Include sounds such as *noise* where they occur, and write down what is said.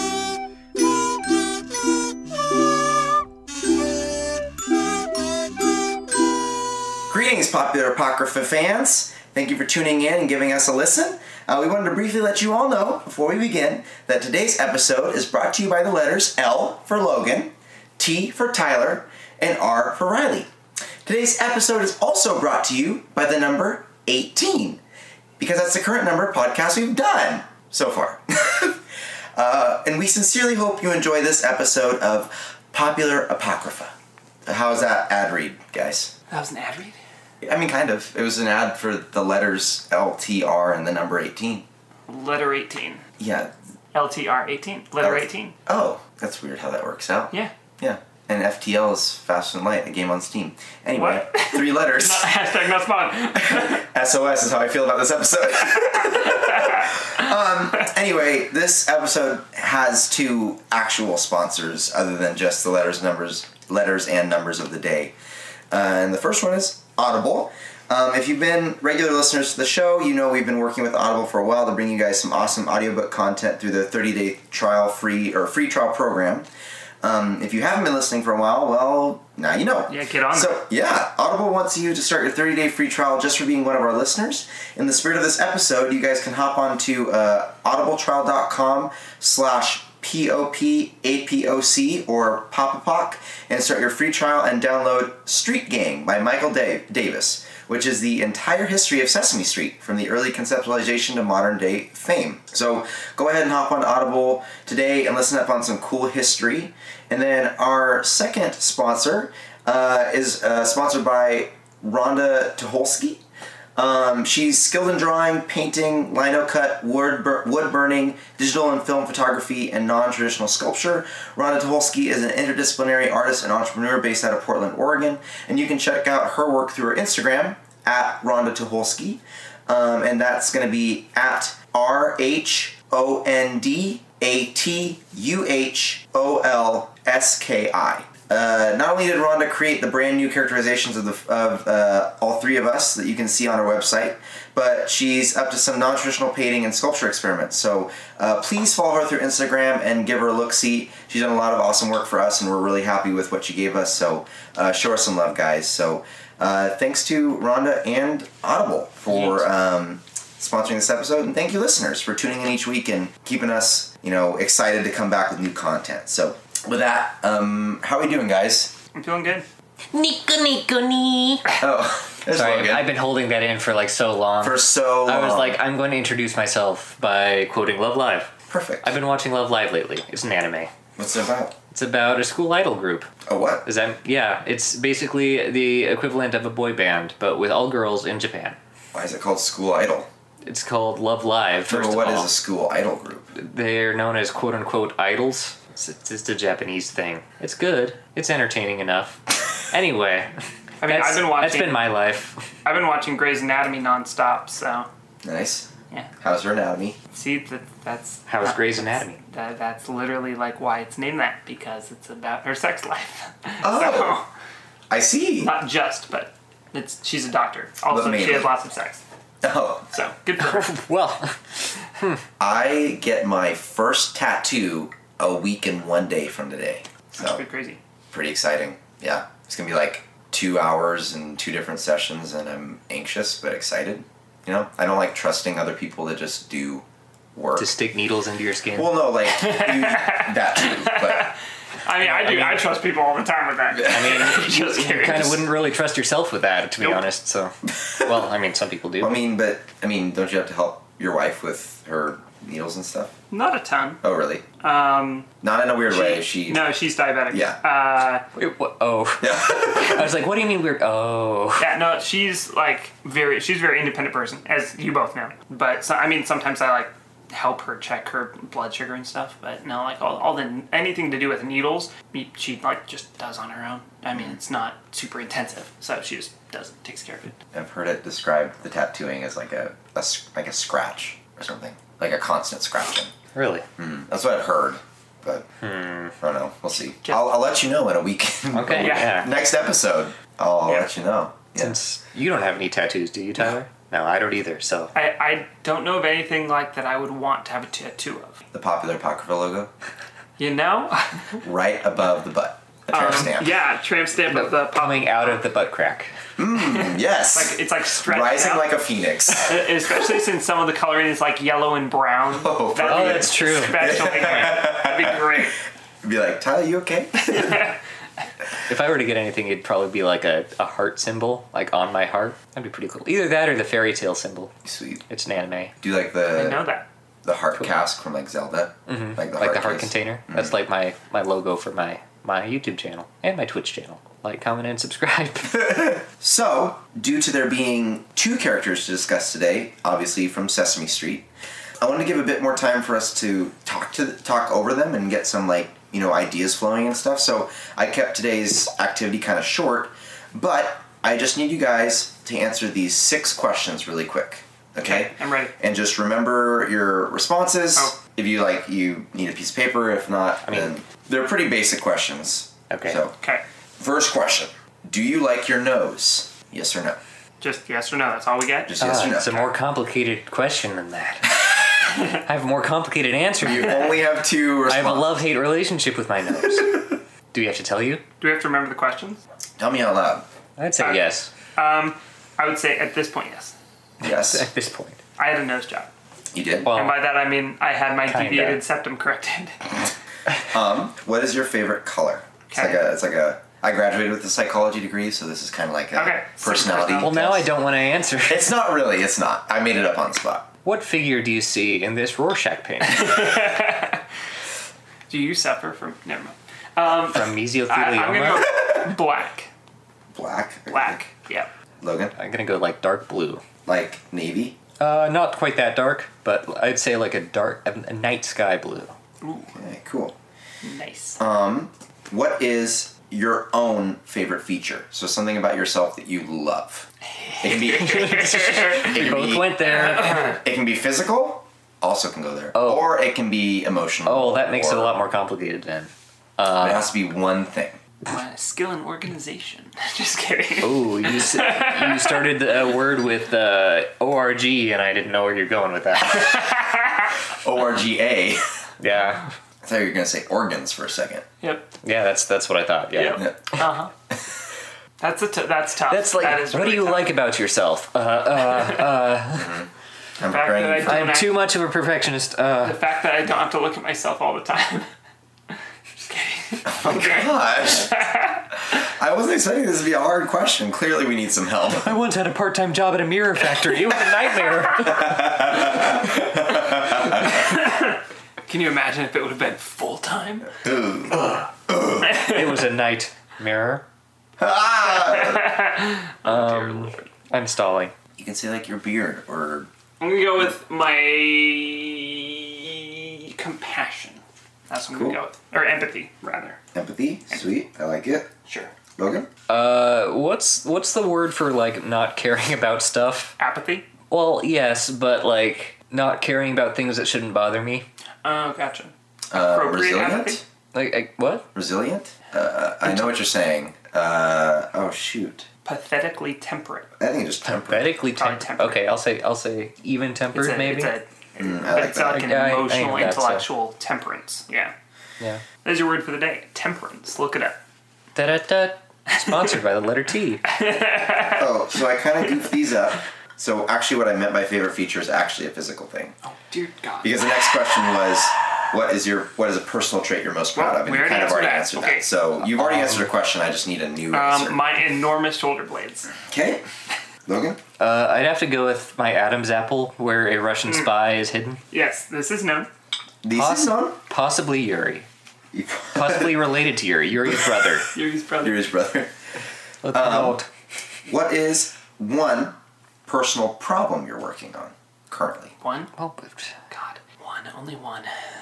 Greetings, popular Apocrypha fans. Thank you for tuning in and giving us a listen. Uh, we wanted to briefly let you all know, before we begin, that today's episode is brought to you by the letters L for Logan, T for Tyler, and R for Riley. Today's episode is also brought to you by the number 18, because that's the current number of podcasts we've done so far. *laughs* uh, and we sincerely hope you enjoy this episode of Popular Apocrypha. How's that ad read, guys? That was an ad read? I mean, kind of. It was an ad for the letters LTR and the number 18. Letter 18. Yeah. LTR 18. Letter L- 18. Oh, that's weird how that works out. Yeah. *laughs* Yeah. And FTL is Fast and Light, a game on Steam. Anyway, What? three letters. *laughs* Not, hashtag not spawn. SOS is how I feel about this episode. um, anyway, this episode has two actual sponsors other than just the letters, numbers, letters and numbers of the day. Uh, and the first one is Audible. Um, if you've been regular listeners to the show, you know we've been working with Audible for a while to bring you guys some awesome audiobook content through their 30-day trial free or free trial program. Um, if you haven't been listening for a while, well, now you know. Yeah, get on So it. yeah, Audible wants you to start your 30 day free trial just for being one of our listeners. In the spirit of this episode, you guys can hop on to uh, audibletrial.com slash P-O-P-A-P-O-C or Popapoc and start your free trial and download Street Gang by Michael Da- Davis, which is the entire history of Sesame Street from the early conceptualization to modern day fame. So go ahead and hop on Audible today and listen up on some cool history. And then our second sponsor uh, is uh, sponsored by Rhonda Tucholsky. Um, she's skilled in drawing, painting, lino cut, wood, bur- wood burning, digital and film photography, and non traditional sculpture. Rhonda Tucholsky is an interdisciplinary artist and entrepreneur based out of Portland, Oregon. And you can check out her work through her Instagram at Rhonda Tucholsky. Um, and that's going to be at R H O N D A T U H O L S K I. Uh, not only did Rhonda create the brand new characterizations of, the, of uh, all three of us that you can see on her website, but she's up to some non traditional painting and sculpture experiments. So uh, please follow her through Instagram and give her a look see. She's done a lot of awesome work for us, and we're really happy with what she gave us. So uh, show her some love, guys. So uh, thanks to Rhonda and Audible for um, sponsoring this episode, and thank you, listeners, for tuning in each week and keeping us, you know, excited to come back with new content. So, with that, um, how are we doing, guys? I'm doing good. Nico Nico ni. Oh, *laughs* there's Sorry, Logan. I've been holding that in for like so long. for oh. so long. I was like, I'm going to introduce myself by quoting Love Live. perfect. I've been watching Love Live lately. It's an anime. What's it about? It's about a school idol group. Oh, what? Is that yeah? It's basically the equivalent of a boy band, but with all girls in Japan. Why is it called School Idol? It's called Love Live. First Well, what of is all, a school idol group? they're known as quote unquote idols. It's, it's just a Japanese thing. It's good. It's entertaining enough. anyway, I mean, that's- I've been That's watching. been my *laughs* life. I've been watching Grey's Anatomy nonstop. So Nice. yeah. How's her anatomy? See that that's How's that- Grey's that's- Anatomy? That, that's literally like why it's named that because it's about her sex life. *laughs* Uh-huh. Oh. So, I see. not just, but it's she's a doctor. Also, she mainly. has lots of sex. Oh, So good *laughs* for her. *laughs* well, I get my first tattoo a week and one day from today. That's So pretty crazy. pretty exciting. Yeah, it's gonna be like two hours and two different sessions, and I'm anxious but excited. You know, I don't like trusting other people to just do work. to stick needles into your skin. well, no, like you, that too, but I mean, I do. I, mean- trust people all the time with that. *laughs* I mean, Just you, curious. kind of wouldn't really trust yourself with that, to be Nope. honest. So, well, I mean, some people do. I mean, but I mean, don't you have to help your wife with her needles and stuff? Not a ton. Oh, really? Um, Not in a weird way. She No, she's diabetic. Yeah. Uh, Wait, what- oh, Yeah. I was like, what do you mean we're? Oh, yeah. No, she's like very. She's a very independent person, as you both know. But so, I mean, sometimes I like help her check her blood sugar and stuff. But no, like all, all the anything to do with needles, me- she like just does on her own. I mean, it's not super intensive, so she just does takes care of it. I've heard it described the tattooing as like a, a s- like a scratch or something, like a constant scratching. really? That's what I've heard. but I don't know. We'll see. I'll, I'll let you know in a *laughs* week. Okay. Yeah. Yeah. *laughs* Next episode, I'll Yeah. let you know. Yeah. Since you don't have any tattoos, do you, Tyler? No, I don't either. So I, I don't know of anything like that I would want to have a tattoo of. the popular Apocrypha logo, You know? right above the butt. The tramp Um, stamp. *laughs* Yeah, tramp stamp of the pop. coming out of the butt crack. Yes. Like, it's like stretched Rising out. like a *laughs* phoenix. Uh, Especially since some of the coloring is like yellow and brown. Oh, Oh, That'd be that's true. Especially great. That'd be great. Be like, Tyler, you *laughs* okay? If I were to get anything, it'd probably be like a, a heart symbol, like on my heart. That'd be pretty cool. Either that or the fairy tale symbol. Sweet. It's an anime. Do you like I know the that. the heart cask from like Zelda? Mm-hmm. Like the like the heart case? container. That's like my my logo for my my YouTube channel and my Twitch channel. Like, comment, and subscribe. So, due to there being two characters to discuss today, obviously from Sesame Street, I wanted to give a bit more time for us to talk to talk over them and get some like you know ideas flowing and stuff. So I kept today's activity kind of short, but I just need you guys to answer these six questions really quick. Okay, Okay, I'm ready. And just remember your responses. Oh. If you like, you need a piece of paper. If not, mean- then they're pretty basic questions. Okay. So Okay. First question Do you like your nose? Yes or no? Just yes or no. That's all we get. Just yes Ah, or no. it's a more complicated question than that. I have a more complicated answer. you only have two I have responses. a love hate relationship with my nose. Do we have to tell you? Do we have to remember the questions? Tell me out loud. I'd say Uh, yes I would say at this point, yes. Yes. *laughs* at this point. I had a nose job. You did. Well, And by that I mean I had my Oh. Kinda. deviated septum corrected. *laughs* Um, what is your favorite color? It's like Okay. a. It's like a. I graduated with a psychology degree, so this is kind of like a Okay. personality. Well, well, now I test. don't want to answer. *laughs* It's not really. It's not. I made it up on the spot. What figure do you see in this Rorschach painting Do you suffer from? Never mind. from I, mesothelioma? I'm gonna go black. Black. Black. Yeah. Logan. I'm gonna go like dark blue. Like navy. Uh, not quite that dark, but I'd say like a dark, a a night sky blue. Okay, cool. Nice. What is your own favorite feature? So something about yourself that you love. It *laughs* can be. it We can both be- went there. It can be physical, also can go there. Oh. Or it can be emotional. Oh, that makes it a or- lot more complicated then. it has to be one thing. My skill in organization. *laughs* Just kidding. Ooh, you, *laughs* s- you started a word with uh, ORG, and I didn't know where you're going with *laughs* that. O R G A. *laughs* I yeah, thought you were gonna say organs for a second. Yep. yeah, that's that's what I thought. Yeah, Yep. Yeah. Uh huh. That's a t- that's tough. that's like, That is what really do you tough. like about yourself? Uh, I'm Back preparing. that you I- I'm too much of a perfectionist. Uh, The fact that I don't have to look at myself all the time. *laughs* Just kidding. for- Oh my gosh. I wasn't expecting this to be a hard question. Clearly, we need some help. *laughs* I once had a part-time job at a mirror factory. It was a *laughs* nightmare. Can you imagine if it would have been full time? it was a night mirror. Ah! Um, Dear Lord. I'm stalling. You can say like your beard or I'm gonna go with my compassion. That's what I'm Cool. gonna go with, or empathy rather. empathy. Sweet. I like it. Sure. Logan. Uh, what's what's the word for like not caring *laughs* about stuff? Apathy. Well, yes, but like not caring about things that shouldn't bother me. Oh, gotcha. Uh, Appropriate resilient. apathy? Like, I, what? Resilient. Uh, I know what you're saying. Uh, oh shoot. Pathetically temperate. I think it's just temper. Radically Probably tempered. tempered. Okay, I'll say I'll say even tempered It's a, maybe. It's a, Mm, I like it's that. like an Yeah, I- I think emotional, that's a- intellectual temperance. Yeah. Yeah. That's your word for the day. Temperance. Look it up. Da da da. Sponsored by the letter *laughs* T. Oh, so I kind of goofed these up. So actually, what I meant by favorite feature is actually a physical thing. Oh dear God. Because the next question was, what is your what is a personal trait you're most proud of? And we you already kind of already answered answered that. Okay. that. So you've already answered a question. I just need a new answer. um, my enormous shoulder blades. okay, Logan. Uh, I'd have to go with my Adam's apple, where a Russian Mm. spy is hidden. Yes, this is known. This is Awesome. on. Possibly Yuri. Possibly *laughs* related to Yuri. Yuri's brother. Um, Yuri's brother. You're his brother. Let's promote. What is one personal problem you're working on currently? One. Well, oh, but- God. One. Only one.